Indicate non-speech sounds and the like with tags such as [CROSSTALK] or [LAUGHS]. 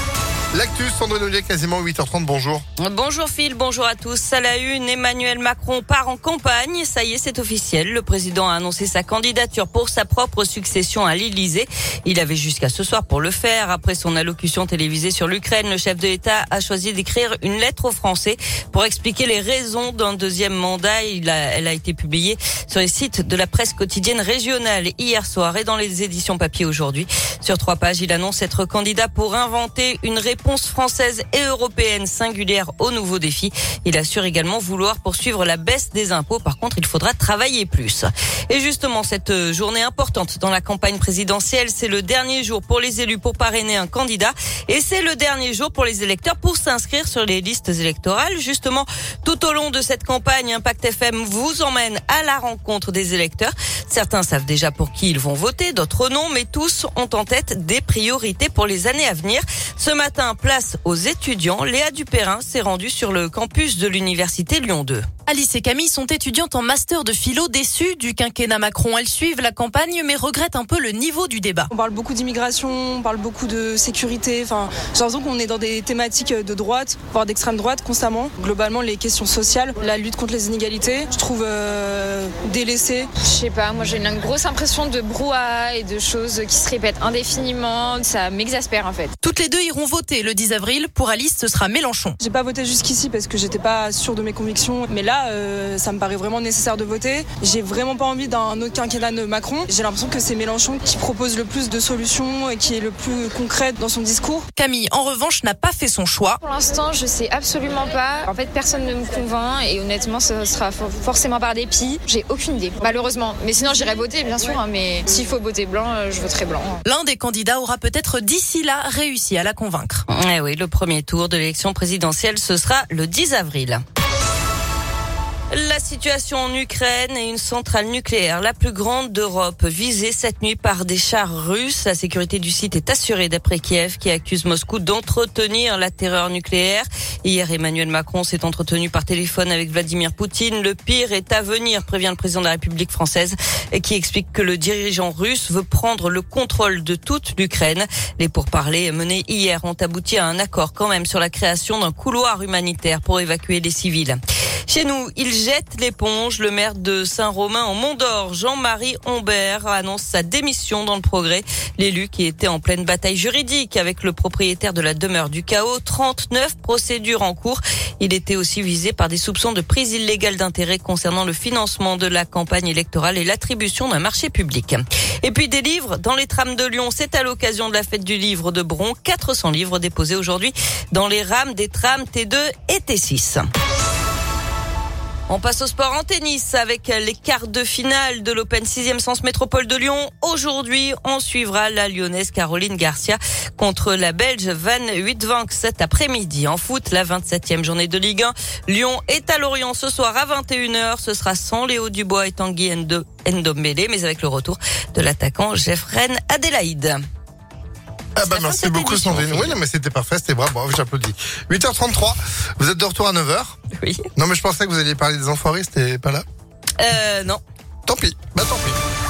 L'actus, Sandrine Ollier, quasiment 8h30, bonjour. Bonjour Phil, bonjour à tous. À la une, Emmanuel Macron part en campagne. Ça y est, c'est officiel. Le président a annoncé sa candidature pour sa propre succession à l'Élysée. Il avait jusqu'à ce soir pour le faire. Après son allocution télévisée sur l'Ukraine, le chef de l'État a choisi d'écrire une lettre aux Français pour expliquer les raisons d'un deuxième mandat. Il a, elle a été publiée sur les sites de la presse quotidienne régionale hier soir et dans les éditions papier aujourd'hui. Sur trois pages, il annonce être candidat pour inventer une réponse réponse française et européenne singulière aux nouveaux défis. Il assure également vouloir poursuivre la baisse des impôts. Par contre, il faudra travailler plus. Et justement, cette journée importante dans la campagne présidentielle, c'est le dernier jour pour les élus pour parrainer un candidat et c'est le dernier jour pour les électeurs pour s'inscrire sur les listes électorales. Justement, tout au long de cette campagne, Impact FM vous emmène à la rencontre des électeurs. Certains savent déjà pour qui ils vont voter, d'autres non, mais tous ont en tête des priorités pour les années à venir. Ce matin, place aux étudiants. Léa Dupérin s'est rendue sur le campus de l'université Lyon 2. Alice et Camille sont étudiantes en master de philo déçues du quinquennat Macron. Elles suivent la campagne mais regrettent un peu le niveau du débat. On parle beaucoup d'immigration, on parle beaucoup de sécurité. Enfin, j'ai l'impression qu'on est dans des thématiques de droite, voire d'extrême droite constamment. Globalement, les questions sociales, la lutte contre les inégalités, je trouve euh, délaissée. Je sais pas, moi j'ai une grosse impression de brouhaha et de choses qui se répètent indéfiniment. Ça m'exaspère en fait. Toutes les deux iront voter le 10 avril. Pour Alice, ce sera Mélenchon. J'ai pas voté jusqu'ici parce que j'étais pas sûre de mes convictions. Mais là, euh, ça me paraît vraiment nécessaire de voter. J'ai vraiment pas envie d'un autre quinquennat de Macron. J'ai l'impression que c'est Mélenchon qui propose le plus de solutions et qui est le plus concret dans son discours. Camille, en revanche, n'a pas fait son choix. Pour l'instant, je sais absolument pas. En fait, personne ne me convainc et honnêtement, ce sera forcément par dépit. J'ai aucune idée, malheureusement. Mais sinon, j'irai voter, bien sûr. Hein, mais s'il faut voter blanc, euh, je voterai blanc. L'un des candidats aura peut-être d'ici là réussi à la convaincre. Eh oui, le premier tour de l'élection présidentielle, ce sera le 10 avril. La situation en Ukraine et une centrale nucléaire, la plus grande d'Europe, visée cette nuit par des chars russes. La sécurité du site est assurée d'après Kiev, qui accuse Moscou d'entretenir la terreur nucléaire. Hier, Emmanuel Macron s'est entretenu par téléphone avec Vladimir Poutine. Le pire est à venir, prévient le président de la République française, qui explique que le dirigeant russe veut prendre le contrôle de toute l'Ukraine. Les pourparlers menés hier ont abouti à un accord quand même sur la création d'un couloir humanitaire pour évacuer les civils. Chez nous, il jette l'éponge. Le maire de Saint-Romain en Mont-d'Or, Jean-Marie Humbert, annonce sa démission dans le progrès. L'élu qui était en pleine bataille juridique avec le propriétaire de la demeure du chaos, 39 procédures en cours. Il était aussi visé par des soupçons de prise illégale d'intérêt concernant le financement de la campagne électorale et l'attribution d'un marché public. Et puis des livres dans les trams de Lyon. C'est à l'occasion de la fête du livre de Bron. 400 livres déposés aujourd'hui dans les rames des trams T2 et T6. On passe au sport en tennis avec les quarts de finale de l'Open 6e Sens Métropole de Lyon. Aujourd'hui, on suivra la lyonnaise Caroline Garcia contre la Belge Van Huytvanck cet après-midi. En foot, la 27e journée de Ligue 1. Lyon est à Lorient ce soir à 21h. Ce sera sans Léo Dubois et Tanguy Ndombele, mais avec le retour de l'attaquant Jeffren Adélaïde. Ah bah merci beaucoup Sandrine. Oui, non, mais c'était parfait, c'était bravo, j'applaudis. 8h33, vous êtes de retour à 9h [LAUGHS] Oui. Non mais je pensais que vous alliez parler des enfoirés, c'était pas là Euh, non. Tant pis, bah tant pis.